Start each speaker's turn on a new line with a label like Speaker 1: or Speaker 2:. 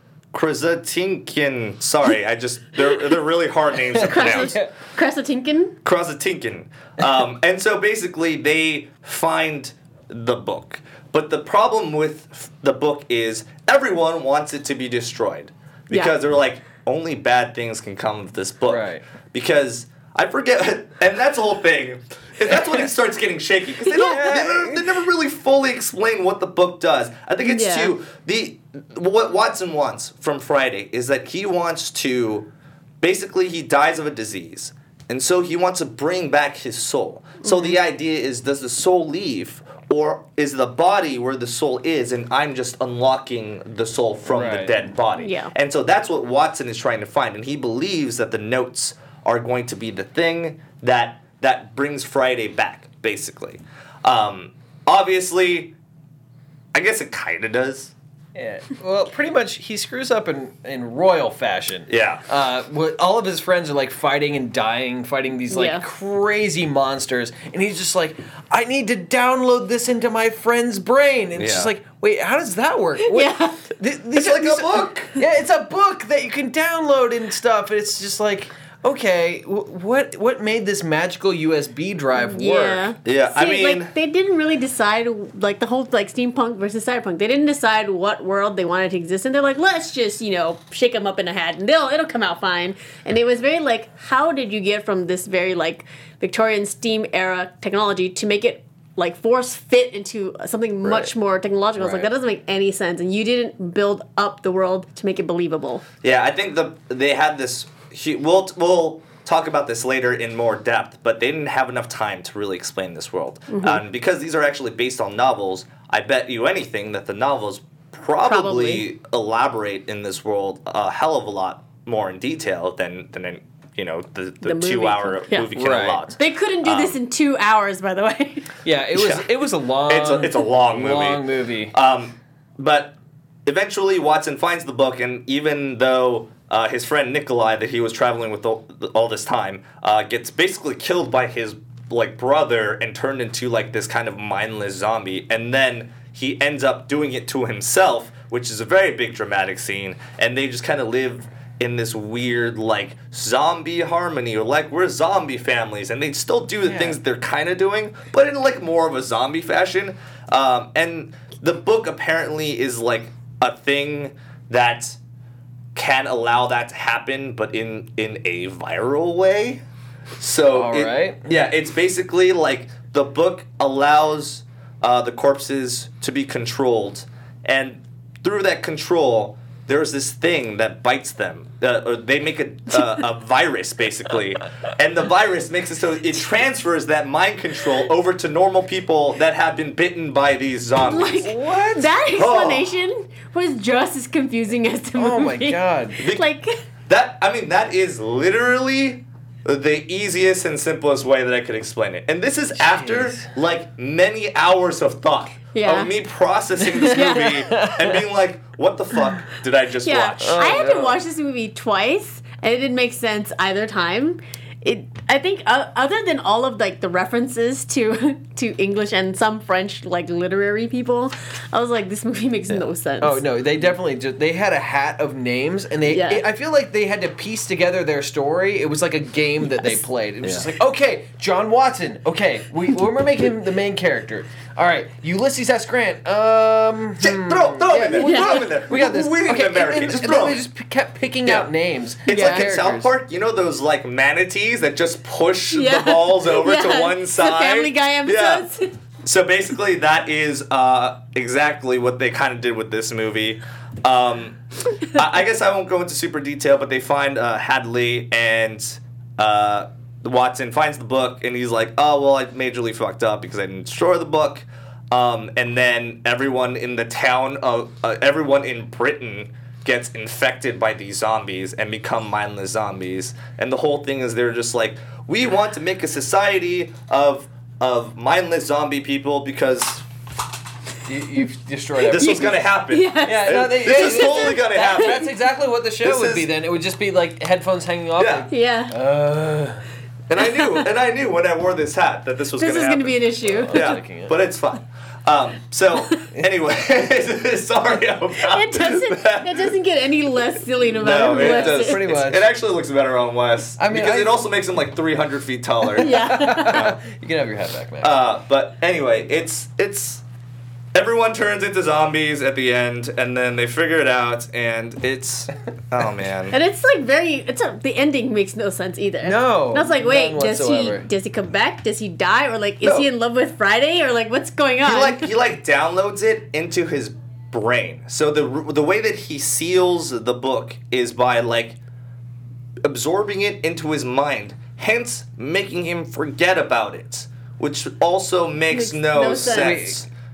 Speaker 1: Krasatinkin. Sorry, I just they're they're really hard names to pronounce.
Speaker 2: Krasa- Krasatinkin.
Speaker 1: Krasatinkin. Um, and so basically, they find the book. But the problem with the book is everyone wants it to be destroyed because
Speaker 2: Yeah.
Speaker 1: they're like, only bad things can come of this book.
Speaker 3: Right.
Speaker 1: Because I forget, and that's the whole thing. And that's when it starts getting shaky because they don't. They, never, they never really fully explain what the book does. I think it's
Speaker 2: Yeah.
Speaker 1: to the what Watson wants from Friday is that he wants to basically he dies of a disease and so he wants to bring back his soul. So the
Speaker 2: Mm-hmm.
Speaker 1: idea is does the soul leave or is the body where the soul is and i'm just unlocking the soul from the dead body?
Speaker 2: Yeah.
Speaker 1: and so that's what watson is trying to find and he believes that the notes are going to be the thing that that brings friday back basically. Um, obviously i guess it kind of does
Speaker 3: Yeah. Well, pretty much he screws up in, in royal fashion.
Speaker 1: Yeah.
Speaker 3: Uh, what, all of his friends are like fighting and dying, fighting these like
Speaker 2: Yeah.
Speaker 3: crazy monsters, and he's just like, I need to download this into my friend's brain, and it's just
Speaker 1: Yeah.
Speaker 3: like, wait, how does that work? What-
Speaker 2: Yeah.
Speaker 3: Th- these
Speaker 1: It's
Speaker 3: are-
Speaker 1: like a
Speaker 3: these are-
Speaker 1: book.
Speaker 3: Yeah, it's a book that you can download and stuff. And it's just like, okay, wh- what what made this magical USB drive work?
Speaker 1: Yeah, I
Speaker 2: See,
Speaker 1: mean-
Speaker 2: like they didn't really decide like the whole like steampunk versus cyberpunk. They didn't decide what world they wanted to exist in. They're like, let's just you know shake them up in a hat and they'll it'll come out fine. And it was very like, how did you get from this very like Victorian steam era technology to make it like force fit into something much more technological? It's like that doesn't make any sense. And you didn't build up the world to make it believable.
Speaker 1: Yeah, I think the they had this. Hu- We'll we'll talk about this later in more depth, but they didn't have enough time to really explain this world. And because these are actually based on novels, I bet you anything that the novels probably, elaborate in this world a hell of a lot more in detail than than in, you know the, the,
Speaker 2: The
Speaker 1: two hour
Speaker 2: can- yeah.
Speaker 1: movie can
Speaker 3: Right.
Speaker 1: allot.
Speaker 2: They couldn't do this in two hours, by the way.
Speaker 3: Yeah, it was
Speaker 1: Yeah.
Speaker 3: it was a long
Speaker 1: It's a, it's a long movie.
Speaker 3: long movie.
Speaker 1: Um, but eventually, Watson finds the book, and even though uh, his friend Nikolai, that he was traveling with all, all this time, uh, gets basically killed by his like brother and turned into like this kind of mindless zombie, and then he ends up doing it to himself, which is a very big dramatic scene, and they just kind of live in this weird like zombie harmony or like we're zombie families. And they still do the
Speaker 3: Yeah.
Speaker 1: things they're kind of doing but in like more of a zombie fashion. Um, and the book apparently is like a thing that can allow that to happen but in in a viral way so it-
Speaker 3: right.
Speaker 1: yeah it's basically like the book allows uh, the corpses to be controlled and through that control there's this thing that bites them uh, or they make a, uh, a virus basically and the virus makes it so it transfers that mind control over to normal people that have been bitten by these zombies
Speaker 2: Like
Speaker 3: What?
Speaker 2: that explanation was just as confusing as the movie.
Speaker 3: Oh my god.
Speaker 2: like
Speaker 1: That I mean, that is literally the easiest and simplest way that I could explain it. And this is after like many hours of thought
Speaker 2: Yeah.
Speaker 1: of me processing this
Speaker 2: Yeah.
Speaker 1: movie and being like, "What the fuck did I just
Speaker 2: yeah,
Speaker 1: watch?"
Speaker 2: I had
Speaker 3: no.
Speaker 2: to watch this movie twice, and it didn't make sense either time. it I think uh, other than all of like the references to to English and some French like literary people, I was like, this movie makes no sense.
Speaker 3: Oh no, they definitely just they had a hat of names, and they.
Speaker 2: Yeah.
Speaker 3: it- I feel like they had to piece together their story. It was like a game that they played. It was just like, okay, John Watson. Okay, we we're making him the main character. All right, Ulysses S. Grant. Um,
Speaker 1: Yeah,
Speaker 3: hmm,
Speaker 1: throw, throw him in there.
Speaker 3: we-
Speaker 1: Throw him in there.
Speaker 3: We got this.
Speaker 1: We need
Speaker 3: okay,
Speaker 1: an American.
Speaker 3: and-
Speaker 1: Just
Speaker 3: and
Speaker 1: throw
Speaker 3: then they just p- kept picking
Speaker 1: Yeah.
Speaker 3: out names.
Speaker 1: It's
Speaker 3: Yeah.
Speaker 1: like in South. Park, you know those like manatees that just push
Speaker 2: Yeah.
Speaker 1: the balls over
Speaker 2: Yeah.
Speaker 1: to one side.
Speaker 2: the Family Guy episodes.
Speaker 1: Yeah. So basically, that is uh, exactly what they kind of did with this movie. Um, I, I guess I won't go into super detail, but they find uh, Hadaly and uh, Watson finds the book, and he's like, "Oh well, I majorly fucked up because I didn't destroy the book." Um, and then everyone in the town of uh, everyone in Britain gets infected by these zombies and become mindless zombies. And the whole thing is they're just like, we want to make a society of of mindless zombie people because
Speaker 3: You, you've destroyed everything.
Speaker 1: this
Speaker 3: everything.
Speaker 1: was gonna happen.
Speaker 2: Yes.
Speaker 3: Yeah, no, they,
Speaker 1: This is totally gonna happen.
Speaker 3: That's exactly what the show
Speaker 1: This
Speaker 3: would be. Then it would just be like headphones hanging off.
Speaker 1: Yeah.
Speaker 3: like,
Speaker 2: Yeah.
Speaker 3: uh,
Speaker 1: And I knew, and I knew when I wore this hat that this was
Speaker 2: this
Speaker 1: gonna
Speaker 2: is going to be an issue.
Speaker 1: yeah,
Speaker 3: it.
Speaker 1: but it's fine. Um, so anyway, sorry about
Speaker 2: It doesn't.
Speaker 1: that.
Speaker 2: It doesn't get any less silly no
Speaker 1: No,
Speaker 2: matter
Speaker 1: it
Speaker 2: what.
Speaker 1: does.
Speaker 3: Pretty
Speaker 1: It's-
Speaker 3: much.
Speaker 1: It actually looks better on Wes.
Speaker 3: I mean,
Speaker 1: because
Speaker 3: I-
Speaker 1: it also makes him like 300 feet taller.
Speaker 2: Yeah.
Speaker 3: you can have your hat back, man.
Speaker 1: Uh, but anyway, it's it's everyone turns into zombies at the end, and then they figure it out, and it's oh man.
Speaker 2: And it's like very. It's a, the ending makes no sense either.
Speaker 3: No,
Speaker 2: And I was like, wait, does he does he come back? Does he die? Or like, is
Speaker 1: No.
Speaker 2: he in love with Friday? Or like, what's going on?
Speaker 1: he like he like downloads it into his brain. So the the way that he seals the book is by like absorbing it into his mind, hence making him forget about it, which also makes,
Speaker 2: Makes
Speaker 1: no,
Speaker 2: no
Speaker 1: sense.
Speaker 2: sense.